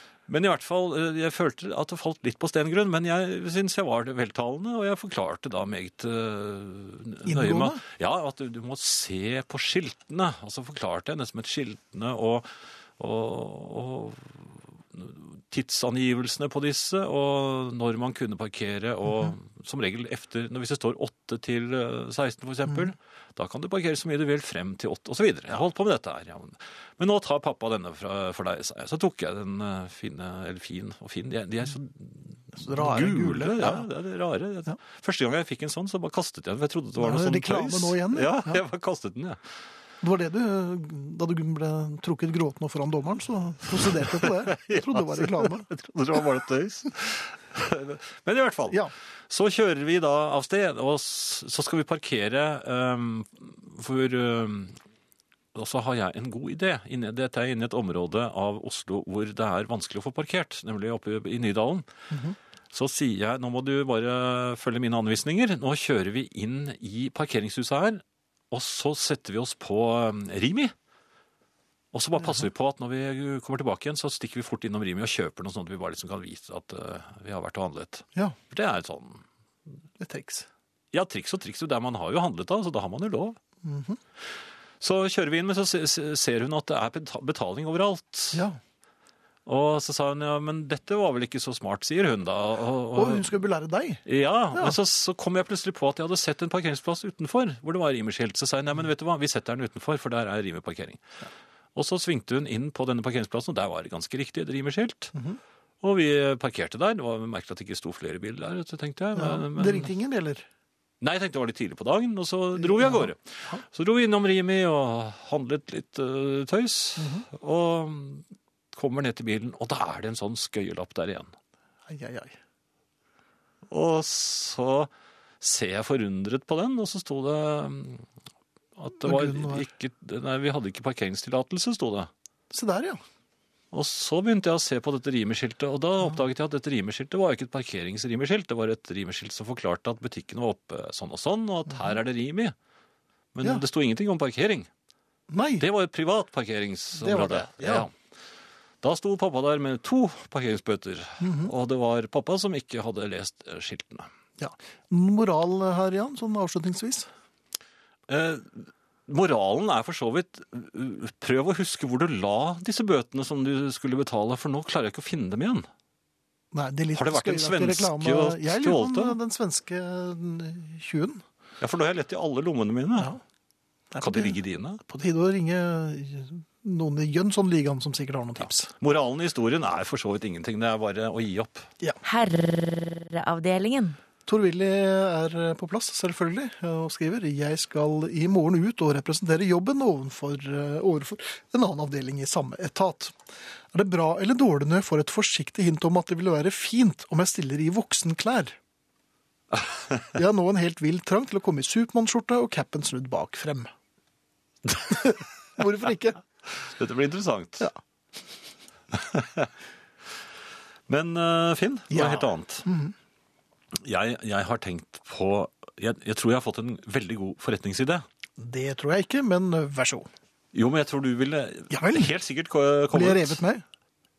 men i hvert fall, eh, jeg følte at det falt litt på stengrunn, men jeg synes jeg var veltalende, og jeg forklarte da meget eh, nøye Inngående? med ja, at du, du må se på skiltene, og så forklarte jeg nesten med skiltene og, og, og tidsangivelsene på disse, og når man kunne parkere, og som regel efter, når- hvis det står 8 til eh, 16 for eksempel, da kan du parkere så mye du vil frem til 8, og så videre. Jeg har holdt på med dette her. Ja. Men- Men nå tar pappa denne fra, for deg, sa jeg. Så tok jeg den eh, fine, eller fin og fin, de, er- de er så Så rare gule. gule, ja. ja. det er det rare. Første gang jeg fikk en sånn, så bare kastet jeg den, for jeg trodde det var Nå noe er sånn det reklame nå igjen, Ja, ja. jeg bare kastet den, ja. Det var det du, da du ble trukket gråtende foran dommeren, så prosederte du på det. Jeg trodde det var reklame. Jeg trodde det var bare tøys. Men i hvert fall. Ja. Så kjører vi da av sted, og s- så skal vi parkere ehm, for ehm, Og så har jeg en god idé. Inne, dette er inne i et område av Oslo hvor det er vanskelig å få parkert, nemlig oppe i- i Nydalen. Så sier jeg nå må du bare følge mine anvisninger. Nå kjører vi inn i parkeringshuset her, og så setter vi oss på ehm, Rimi. Og så bare passer vi på at når vi kommer tilbake igjen, så stikker vi fort innom Rimi og kjøper noe sånn at vi bare liksom kan vise at eh, vi har vært og handlet. Ja, For det er et sånn et triks. Ja, triks og triks, og der man har jo handlet da, så da har man jo lov. Mhm. Så kjører vi inn, men så se- se- ser hun at det er beta- betaling overalt. Ja. Og så sa hun ja, men dette var vel ikke så smart, sier hun da. Og, Og hun skulle belære deg. ja, men så, så kom jeg plutselig på at jeg hadde sett en parkeringsplass utenfor, hvor det var Rimi-skilt. Så sa jeg nei, men vet du hva, vi setter den utenfor, for der er Rimi-parkering. Og så svingte hun inn på denne parkeringsplassen, og der var det ganske riktig et Rimi-skilt. Mhm. Og vi parkerte der. Det var merket at det ikke sto flere biler der, så tenkte jeg. Ja. Men, men... Det ringte ingen bjeller. Nei, jeg tenkte det var litt tidlig på dagen, og så dro vi av gårde. Så dro vi innom Rimi og handlet litt eh, tøys, og kommer ned til bilen, og da er det en sånn skøyelapp der igjen. Ai, ai, ai. Og så ser jeg forundret på den, og så sto det mm, at det Og var grunnen var? ikke, nei, vi hadde ikke parkeringstillatelse, sto det. Se der, ja. Og så begynte jeg å se på dette rimeskiltet, og da oppdaget jeg at dette rimeskilt var ikke et parkeringsrimeskilt, det var et rimeskilt som forklarte at butikken var oppe sånn og sånn, og at her er det Rimi. Men Ja. det sto ingenting om parkering. Nei. Det var et privat Det parkeringsområde. var det, ja. Da sto pappa der med to parkeringsbøter, Mhm. og det var pappa som ikke hadde lest eh, skiltene. Ja. Moral her, Jan, sånn avslutningsvis. Eh, moralen er for så vidt eh, prøv å huske hvor du la disse bøtene som du skulle betale, for nå klarer jeg ikke å finne dem igjen. Nei, det er litt Har det vært en skøyeraktig svenske reklame. og Jeg lurer på stjålte? om den svenske eh, tjuven. Ja, For nå har jeg lett i alle lommene mine. Det er Kan på tide- de ligge i dine? På tide å ringe noen i Jønssonligaen som sikkert har noen tips. Moralen i historien er for så vidt ingenting. Det er bare å gi opp. Herreavdelingen. Tor-Willy er eh, på plass, selvfølgelig, og skriver «Jeg skal i morgen ut og representere jobben ovenfor, overfor en annen avdeling i samme etat. Er det bra eller dårlig når jeg får et forsiktig hint om at det vil være fint om jeg stiller i voksenklær? Jeg har nå en helt vill trang til å komme i Supermann-skjorte og cappen snudd bak frem. Hvorfor ikke? Dette blir interessant. Men eh, Finn, noe Ja. Mm. helt annet. jeg, jeg har tenkt på jeg, jeg tror jeg har fått en veldig god forretningsidé. Det tror jeg ikke, men eh, vær så god. Jo, men jeg tror du ville Ja vel. helt sikkert ko- Blir kommet jeg revet med?